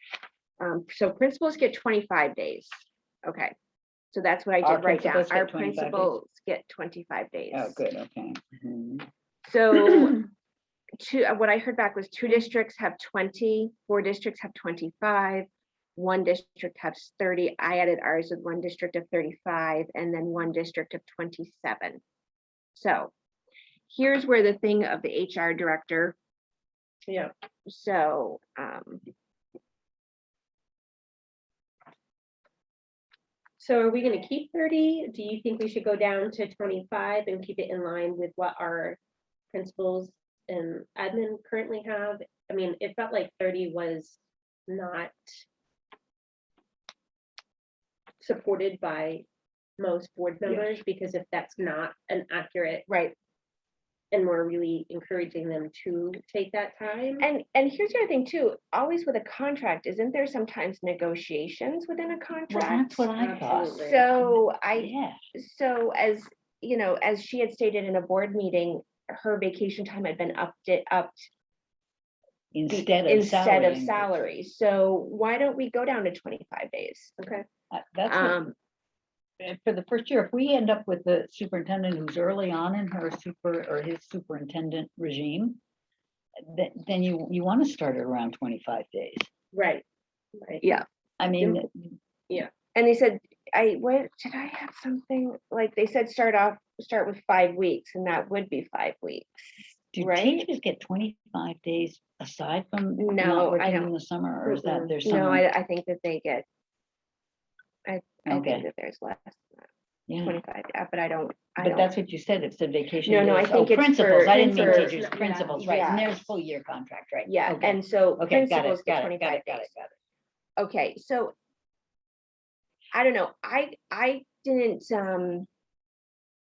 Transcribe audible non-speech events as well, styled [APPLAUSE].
um, so principals get twenty-five days. Okay, so that's what I Our did write down. principals get Our 25 days. principals get twenty-five days. Oh, good, okay. Mhm. [CLEARS THROAT] So two, uh, what I heard back was two districts have 20, four districts have twenty-five, one district has thirty. I added ours with one district of thirty-five and then one district of twenty-seven. So here's where the thing of the HR director Yeah, so, um, so are we gonna keep thirty? Do you think we should go down to twenty-five and keep it in line with what our principals and admin currently have? I mean, it felt like thirty was not supported by most board members, because if that's not an accurate, right, and we're really encouraging them to take that time. and, and here's the other thing too, always with a contract, isn't there sometimes negotiations within a Well, contract? that's what I thought. Absolutely. So I, Yeah, so as, you know, as she had stated in a board meeting, her vacation time had been upped, it upped instead of instead of salary, salary. so why don't we go down to twenty-five days? Okay, Uh, That's what Um, And for the first year, if we end up with the superintendent who's early on in her super or his superintendent regime, then, then you, you want to start at around twenty-five days. right, right. I mean, and they said, I, what, did I have something, like, they said, start off, start with five weeks, and that would be five weeks. do Right? teachers get twenty-five days aside from No, I not working in don't. the summer or is that Mm-mm. there's No, some? I, I think that they get, I think Okay, that there's less, than yeah, twenty-five, yeah, but I don't, I but don't, that's what you said, it said vacation. No, no, I days. Oh, think it's Principals, for- I didn't mean for- teachers, yeah, principals, right, and yeah. there's full year contract, right? yeah, okay, and so Okay, got principals it, get got it, got twenty-five it, got days. it, got it. Okay, so I don't know, I, I didn't, um,